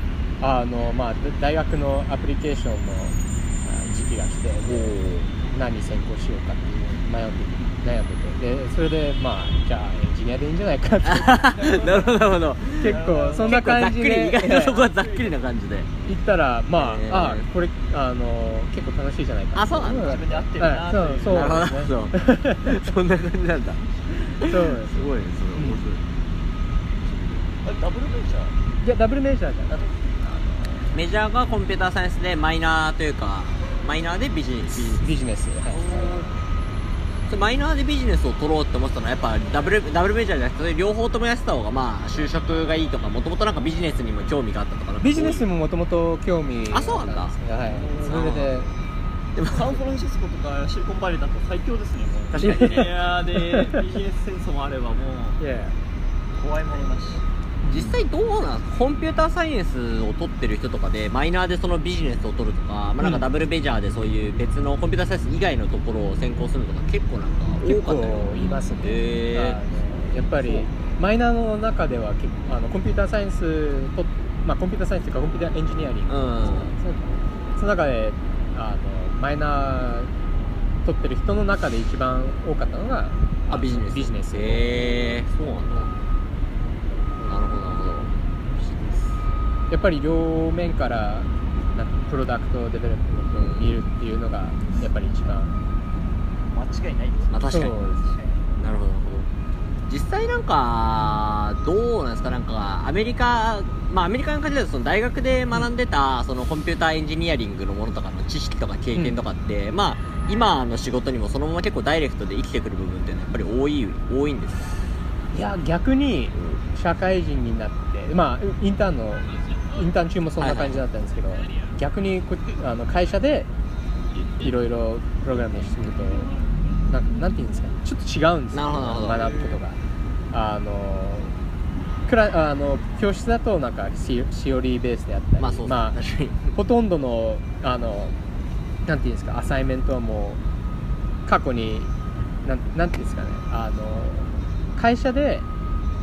あのまあ大学のアプリケーションのあ時期が来ておお何専攻しようかっていう悩んで悩んでてでそれでまあじゃあエンジニアでいいんじゃないかって なるほどなるほど結構そんな感じで結構ざっくり意外とそこえはざっくりな感じでえ行ったらまあ、ええあこれあの結構楽しいじゃないかあそうなんだ自分に合ってるはないとそいううそうなで るすねほどそうそんな感じなんだそうですすごいねそれ面白いあダブルベンチャーいやダブルメジャーじゃなくてメジャーがコンピューターサイエンスでマイナーというかマイナーでビジネスビジネスビジネスはいそれマイナーでビジネスを取ろうって思ってたのはやっぱダブルダブルメジャーじゃなくて両方ともやってた方がまあ就職がいいとかもともとなんかビジネスにも興味があったとかなんかビジネスにももともと興味あそうなんだあったですけどはいそれででもサンフランシスコとかシリコンバレーだと最強ですねもう確かにいねやーでビジネスセンスもあればもいやいやう怖いものなし実際どうなんコンピューターサイエンスを取ってる人とかでマイナーでそのビジネスを取るとか,、まあ、なんうかんダブルベジャーでそういう別のコンピューターサイエンス以外のところを専攻するのが結構なんか結多かったよ構いますね、へあのやっぱりマイナーの中では結構あのコンピューターサイエンスと、まあ、コンピューターサイエンスというかコンピューターエンジニアリングうんその中であのマイナー取ってる人の中で一番多かったのがあビジネスビジネスへえそうなんだなるほどなるほどビジネスやっぱり両面からなんかプロダクトデベロップメント見るっていうのがやっぱり一番間違いないですまあ確かにそうですなるほど実際なんかどうなんですかなんかアメリカまあアメリカの感じだとその大学で学んでたそのコンピューターエンジニアリングのものとかの知識とか経験とかって、まあ今の仕事にもそのまま結構ダイレクトで生きてくる部分っていうのはやっぱり多い多いんですか、いや逆に社会人になってまあインターンのインターン中もそんな感じだったんですけど、逆にこあの会社でいいろいろプログラミングしてみるとなんなんていうんですかねちょっと違うんですよなるほどなるほど学ぶことがあのクラあの教室だとなんかシシオリーベースであったり、まあそうですね、まあ確かにほとんどのあのなんていうんですかアサイメントはもう過去になんなんていうんですかねあの会社で